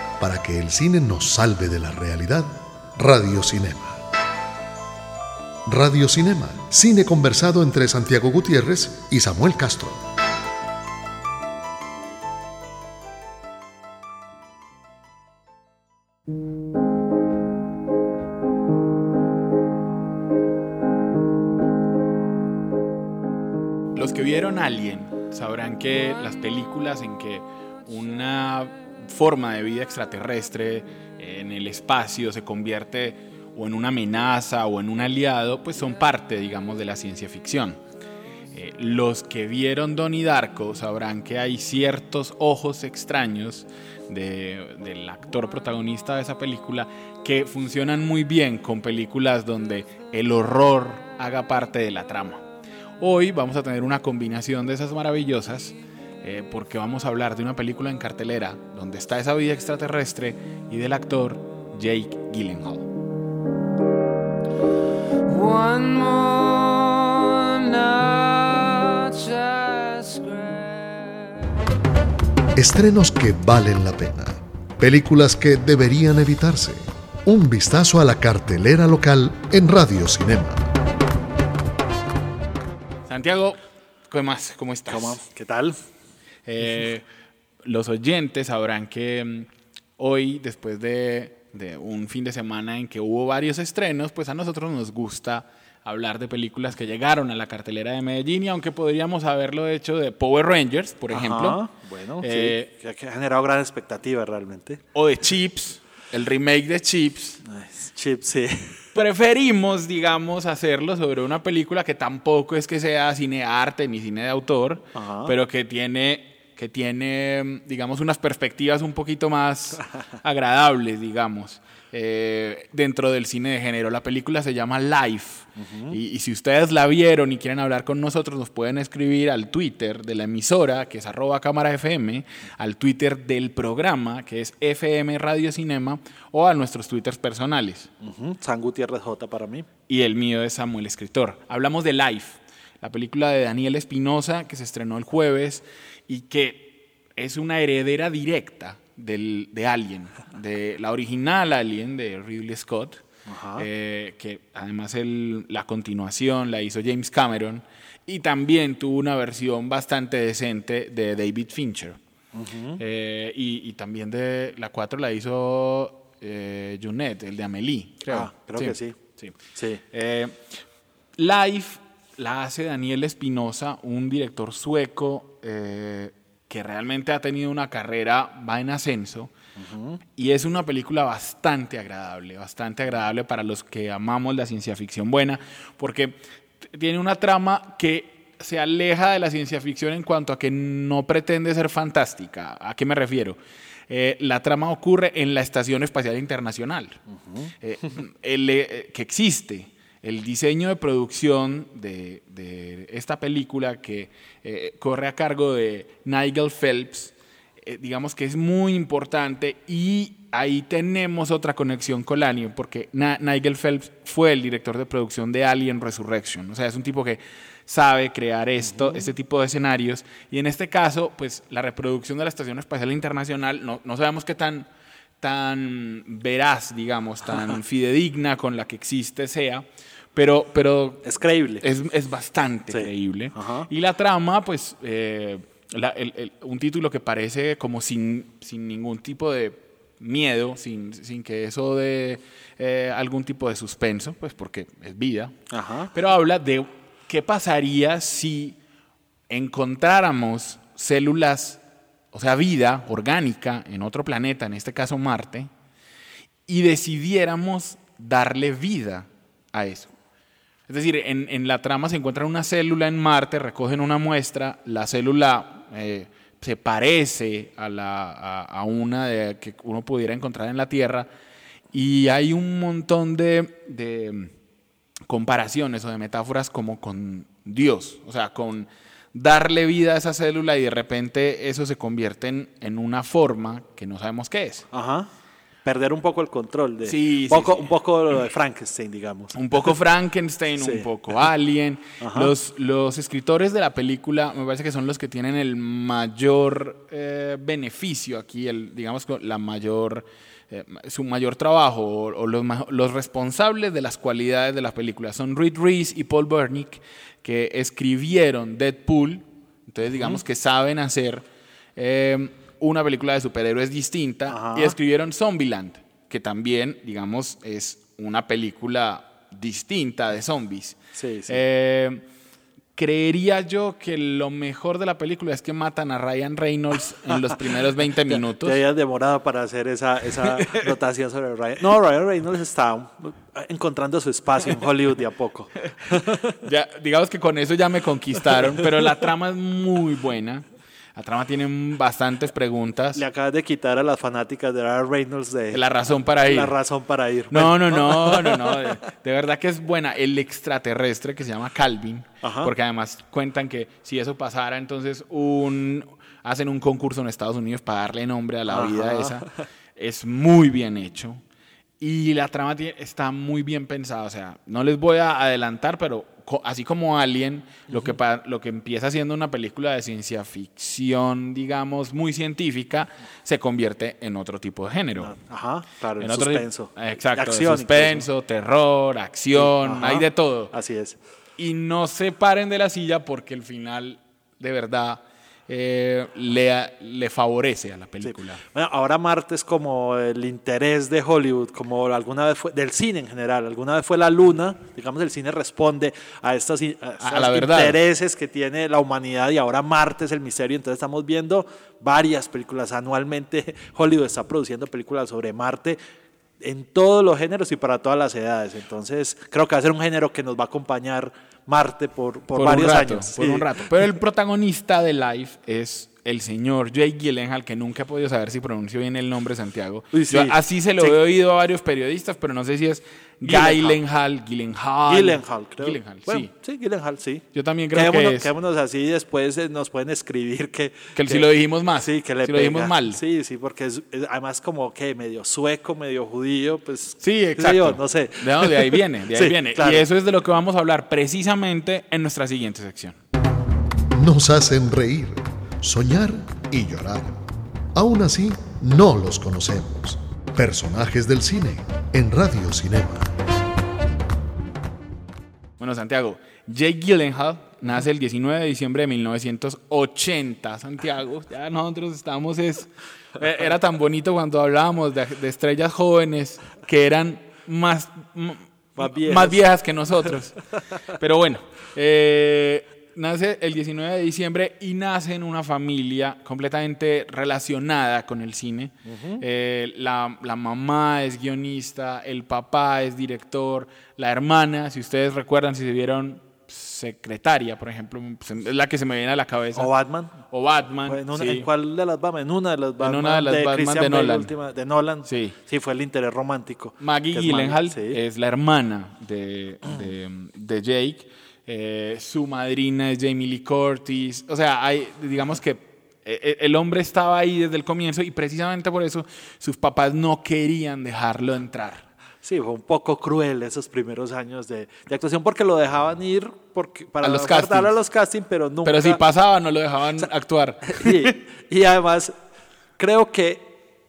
Para que el cine nos salve de la realidad, Radio Cinema. Radio Cinema, cine conversado entre Santiago Gutiérrez y Samuel Castro. Vieron Alien sabrán que las películas en que una forma de vida extraterrestre en el espacio se convierte o en una amenaza o en un aliado, pues son parte, digamos, de la ciencia ficción. Eh, los que vieron Donnie Darko sabrán que hay ciertos ojos extraños de- del actor protagonista de esa película que funcionan muy bien con películas donde el horror haga parte de la trama. Hoy vamos a tener una combinación de esas maravillosas eh, porque vamos a hablar de una película en cartelera donde está esa vida extraterrestre y del actor Jake Gyllenhaal. One more. Estrenos que valen la pena. Películas que deberían evitarse. Un vistazo a la cartelera local en Radio Cinema. Santiago, ¿qué más? ¿Cómo estás? ¿Cómo? ¿Qué tal? Eh, los oyentes sabrán que mm, hoy, después de, de un fin de semana en que hubo varios estrenos, pues a nosotros nos gusta hablar de películas que llegaron a la cartelera de Medellín y aunque podríamos haberlo hecho de Power Rangers, por ejemplo, Ajá, bueno, eh, sí, que ha generado gran expectativa realmente. o de Chips, el remake de Chips, Ay, Chip, sí. preferimos, digamos, hacerlo sobre una película que tampoco es que sea cine arte ni cine de autor, Ajá. pero que tiene, que tiene, digamos, unas perspectivas un poquito más agradables, digamos, eh, dentro del cine de género. La película se llama Life. y, y si ustedes la vieron y quieren hablar con nosotros, nos pueden escribir al Twitter de la emisora, que es arroba cámara FM, al Twitter del programa, que es FM Radio Cinema, o a nuestros Twitters personales Ujú, San Gutiérrez J para mí. y el mío es Samuel Escritor. Hablamos de Life, la película de Daniel Espinosa que se estrenó el jueves y que es una heredera directa del, de Alien, de la original Alien de Ridley Scott, eh, que además el- la continuación la hizo James Cameron y también tuvo una versión bastante decente de David Fincher. Eh, y, y también de la 4 la hizo eh, Junet, el de Amélie, creo. Ah, creo que sí. Sí. Sí. Eh, Life la hace Daniel Espinosa, un director sueco eh, que realmente ha tenido una carrera, va en ascenso. Y es una película bastante agradable, bastante agradable para los que amamos la ciencia ficción buena, porque tiene una trama que se aleja de la ciencia ficción en cuanto a que no pretende ser fantástica. ¿A qué me refiero? Eh, la trama ocurre en la Estación Espacial Internacional, eh, el, eh, que existe. El diseño de producción de, de esta película que eh, corre a cargo de Nigel Phelps, eh, digamos que es muy importante y ahí tenemos otra conexión con Alien, porque Na- Nigel Phelps fue el director de producción de Alien Resurrection, o sea, es un tipo que sabe crear esto, este tipo de escenarios, y en este caso, pues la reproducción de la Estación Espacial Internacional, no, no sabemos qué tan, tan veraz, digamos, tan fidedigna con la que existe sea, pero, pero Es creíble. es, es bastante Sí. creíble. Ajá. Y la trama, pues, eh, la- el- el- un título que parece como sin, sin ningún tipo de miedo, sin, sin que eso de eh, algún tipo de suspenso, pues porque es vida. Ajá. Pero habla de qué pasaría si encontráramos células, o sea, vida orgánica en otro planeta, en este caso Marte, y decidiéramos darle vida a eso. Es decir, en, en la trama se encuentra una célula en Marte, recogen una muestra, la célula eh, se parece a, la, a, una que uno pudiera encontrar en la Tierra y hay un montón de, de comparaciones o de metáforas como con Dios, o sea, con darle vida a esa célula y de repente eso se convierte en, en una forma que no sabemos qué es. Ajá. perder un poco el control de Sí, poco, sí. un poco Frankenstein, digamos. Un poco Frankenstein, un poco Alien. Ajá. Los, los escritores de la película me parece que son los que tienen el mayor eh, beneficio aquí, el, digamos, la mayor, eh, su mayor trabajo o, o los, los responsables de las cualidades de la película. Son Reed Reese y Paul Bernick, que escribieron Deadpool. Entonces, digamos que saben hacer eh, una película de superhéroes distinta Ajá. y escribieron Zombieland, que también, digamos, es una película distinta de zombies. Sí, sí. Eh, creería yo que lo mejor de la película es que matan a Ryan Reynolds en los primeros 20 minutos. Te habías demorado para hacer esa, esa notación sobre Ryan. No, Ryan Reynolds está encontrando su espacio en Hollywood de a poco. Ya, digamos que con eso ya me conquistaron, pero la trama es muy buena. La trama tiene bastantes preguntas. Le acabas de quitar a las fanáticas de Ryan Reynolds de La razón para ir. la razón para ir. No, Bueno, no, no, no, no. De, de verdad que es buena. El extraterrestre que se llama Calvin, Ajá. porque además cuentan que si eso pasara, entonces un hacen un concurso en Estados Unidos para darle nombre a la Ajá. vida esa. Es muy bien hecho. Y la trama está muy bien pensada. O sea, no les voy a adelantar, pero así como Alien, lo, que lo que empieza siendo una película de ciencia ficción, digamos, muy científica, se convierte en otro tipo de género Ajá, claro, en otro suspenso. Exacto, Acción suspenso, terror, acción, incluso. hay de todo. Así es. Y no se paren de la silla porque el final, de verdad, eh, le, le favorece a la Sí. película. Bueno, ahora Marte es como el interés de Hollywood, como alguna vez fue, del cine en general, alguna vez fue la luna, digamos el cine responde a estos, i- a estos la verdad. intereses que tiene la humanidad y ahora Marte es el misterio, entonces estamos viendo varias películas, anualmente Hollywood está produciendo películas sobre Marte en todos los géneros y para todas las edades, entonces creo que va a ser un género que nos va a acompañar Marte por, por, Por varios rato, años. por Sí. un rato. Pero el protagonista de Life es el señor Jake Gyllenhaal, que nunca he podido saber si pronuncio bien el nombre Santiago. Uy, sí. Yo así se lo Sí. he oído a varios periodistas, pero no sé si es Gyllenhaal. Gyllenhaal, Gyllenhaal. Creo. Gyllenhaal, Bueno, sí. sí, Gyllenhaal, sí. Yo también creo quedémonos, que es. quedémonos así y después eh, nos pueden escribir que... Que si lo dijimos más, Sí, que le si lo dijimos mal. Sí, sí, porque es, es además como que medio sueco, medio judío, pues... Sí, exacto. yo, no sé. De, no, de ahí viene, de ahí Sí, viene. claro. Y eso es de lo que vamos a hablar precisamente en nuestra siguiente sección. Nos hacen reír, soñar y llorar. Aún así, no los conocemos. Personajes del cine en Radio Cinema. Bueno, Santiago, Jake Gyllenhaal nace el 19 de diciembre de 1980. Santiago, ya nosotros estamos es eh, era tan bonito cuando hablábamos de, de estrellas jóvenes que eran más Más viejas. más viejas que nosotros. Pero bueno, eh, nace el 19 de diciembre y nace en una familia completamente relacionada con el cine. Eh, la, la mamá es guionista, el papá es director, la hermana, si ustedes recuerdan, si se vieron secretaria, por ejemplo, es la que se me viene a la cabeza. O Batman. O Batman. ¿En, una- sí. en cuál de las Batman? En una de las Batman. una de las Batman de Nolan. última- de Nolan. Sí. Sí, fue el interés romántico. Maggie es Gyllenhaal sí. es la hermana de- de Jake. Eh, su madrina es Jamie Lee Curtis. O sea, hay, digamos que eh, el hombre estaba ahí desde el comienzo y precisamente por eso sus papás no querían dejarlo entrar. Sí, fue un poco cruel esos primeros años de, de actuación porque lo dejaban ir porque, para A los castings. a los castings, pero nunca... Pero si pasaba, no lo dejaban actuar. y, y además, creo que